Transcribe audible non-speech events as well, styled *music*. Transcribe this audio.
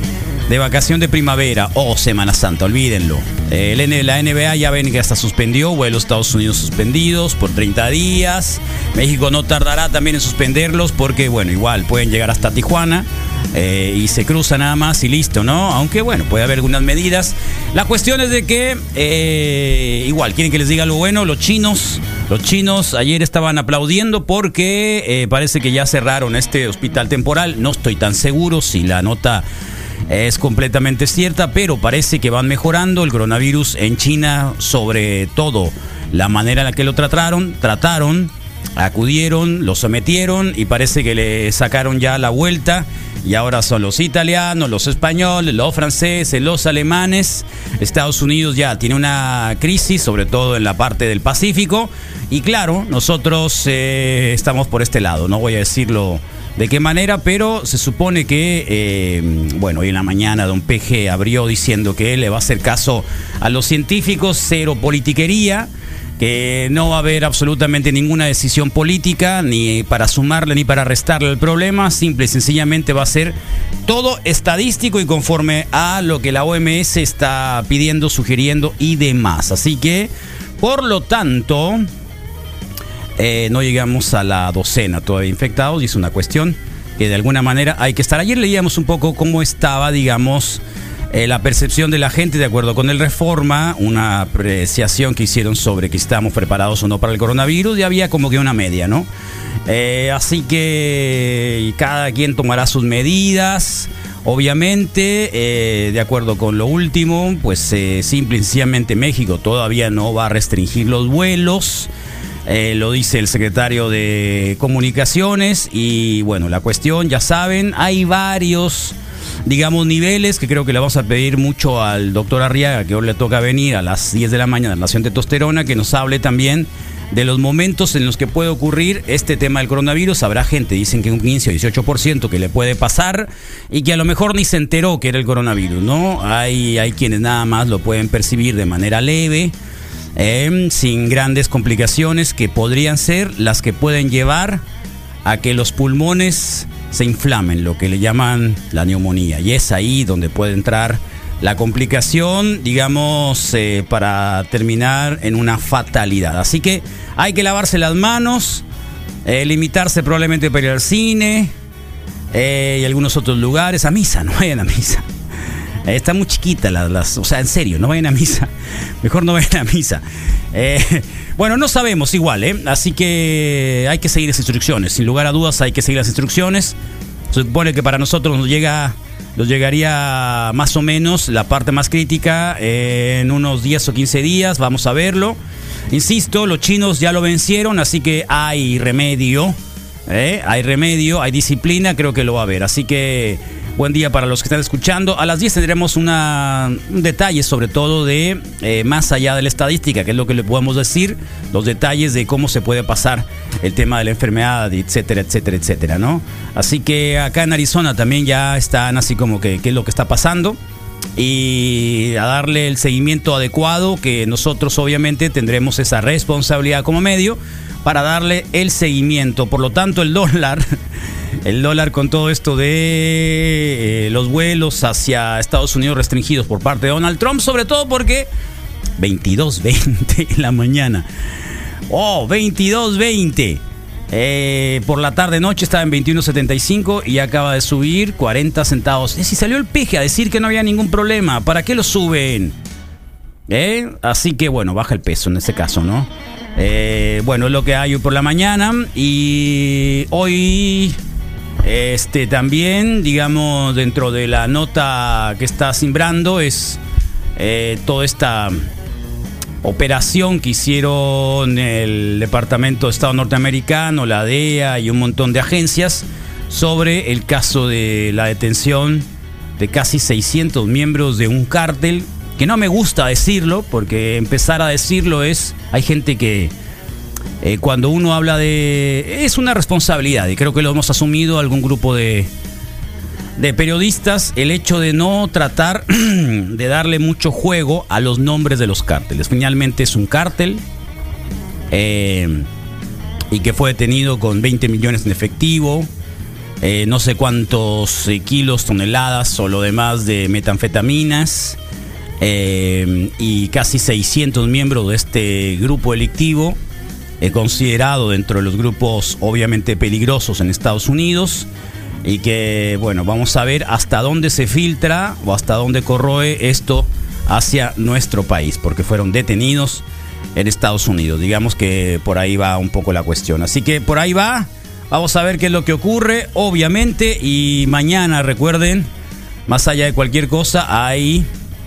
de vacación de primavera o Semana Santa, olvídenlo. Eh, el N- la NBA ya ven que hasta suspendió, vuelos Estados Unidos suspendidos por 30 días. México no tardará también en suspenderlos porque, bueno, igual pueden llegar hasta Tijuana. eh, y se cruzan nada más y listo, ¿no? Aunque bueno, puede haber algunas medidas. La cuestión es de que, eh, igual, quieren que les diga lo bueno, los chinos los chinos ayer estaban aplaudiendo porque eh, parece que ya cerraron este hospital temporal. No estoy tan seguro si la nota es completamente cierta, pero parece que van mejorando el coronavirus en China, sobre todo la manera en la que lo trataron, trataron, acudieron, lo sometieron y parece que le sacaron ya la vuelta. Y ahora son los italianos, los españoles, los franceses, los alemanes. Estados Unidos ya tiene una crisis, sobre todo en la parte del Pacífico. Y claro, nosotros eh, estamos por este lado. No voy a decirlo de qué manera, pero se supone que, eh, bueno, hoy en la mañana don Peje abrió diciendo que él le va a hacer caso a los científicos, cero politiquería que no va a haber absolutamente ninguna decisión política, ni para sumarle ni para restarle al problema, simple y sencillamente va a ser todo estadístico y conforme a lo que la OMS está pidiendo, sugiriendo y demás. Así que, por lo tanto, eh, no llegamos a la docena todavía infectados y es una cuestión que de alguna manera hay que estar. Ayer leíamos un poco cómo estaba, digamos, eh, la percepción de la gente de acuerdo con el Reforma, una apreciación que hicieron sobre que estamos preparados o no para el coronavirus y había como que una media, ¿no? Eh, así que cada quien tomará sus medidas. Obviamente, eh, de acuerdo con lo último, pues eh, simple y sencillamente México todavía no va a restringir los vuelos. Eh, lo dice el secretario de Comunicaciones. Y bueno, la cuestión, ya saben, hay varios, digamos, niveles que creo que le vamos a pedir mucho al doctor Arriaga, que hoy le toca venir a las 10 de la mañana en la Nación de Tosterona, que nos hable también de los momentos en los que puede ocurrir este tema del coronavirus. Habrá gente, dicen que un 15 o 18% que le puede pasar y que a lo mejor ni se enteró que era el coronavirus, ¿no? Hay, hay quienes nada más lo pueden percibir de manera leve em, sin grandes complicaciones que podrían ser las que pueden llevar a que los pulmones se inflamen, lo que le llaman la neumonía. Y es ahí donde puede entrar la complicación, digamos, eh, para terminar en una fatalidad. Así que hay que lavarse las manos, eh, limitarse probablemente para ir al cine eh, y algunos otros lugares. A misa, *laughs* no vayan a misa. Eh, Está *laughs* muy chiquita la- las, o sea, en serio, no vayan a misa. Mejor no vayan a misa. Eh, *laughs* Bueno, no sabemos igual, ¿eh? Así que hay que seguir las instrucciones. Sin lugar a dudas, hay que seguir las instrucciones. Se supone que para nosotros nos llega. Nos llegaría más o menos la parte más crítica eh, en unos 10 o 15 días, vamos a verlo. Insisto, los chinos ya lo vencieron, así que hay remedio. ¿eh? Hay remedio, hay disciplina, creo que lo va a haber. Así que buen día para los que están escuchando. A las 10 tendremos una, un detalle sobre todo de eh, más allá de la estadística, que es lo que le podemos decir, los detalles de cómo se puede pasar el tema de la enfermedad, etcétera, etcétera, etcétera, ¿no? Así que acá en Arizona también ya están así como que qué es lo que está pasando y a darle el seguimiento adecuado que nosotros obviamente tendremos esa responsabilidad como medio para darle el seguimiento. Por lo tanto, el dólar, *laughs* el dólar con todo esto de eh, los vuelos hacia Estados Unidos restringidos por parte de Donald Trump, sobre todo porque 22.20 en la mañana. Oh, 22.20. Eh, por la tarde noche estaba en 21.75 y acaba de subir 40 centavos. Y si salió el peje a decir que no había ningún problema, ¿para qué lo suben? ¿Eh? Así que bueno, baja el peso en este caso, ¿no? Eh, bueno, es lo que hay hoy por la mañana. Y hoy, este también, digamos, dentro de la nota que está simbrando, es eh, toda esta operación que hicieron el Departamento de Estado norteamericano, la DEA y un montón de agencias sobre el caso de la detención de casi 600 miembros de un cártel, que no me gusta decirlo, porque empezar a decirlo es, hay gente que eh, cuando uno habla de... es una responsabilidad, y creo que lo hemos asumido algún grupo de, de periodistas el hecho de no tratar *clears throat* de darle mucho juego a los nombres de los cárteles. Finalmente es un cártel eh, y que fue detenido con 20 millones en efectivo, eh, no sé cuántos eh, kilos, toneladas o lo demás de metanfetaminas eh, y casi 600 miembros de este grupo delictivo. eh, considerado dentro de los grupos obviamente peligrosos en Estados Unidos, y que bueno, vamos a ver hasta dónde se filtra o hasta dónde corroe esto hacia nuestro país, porque fueron detenidos en Estados Unidos. Digamos que por ahí va un poco la cuestión. Así que por ahí va, vamos a ver qué es lo que ocurre, obviamente, y mañana recuerden, más allá de cualquier cosa, hay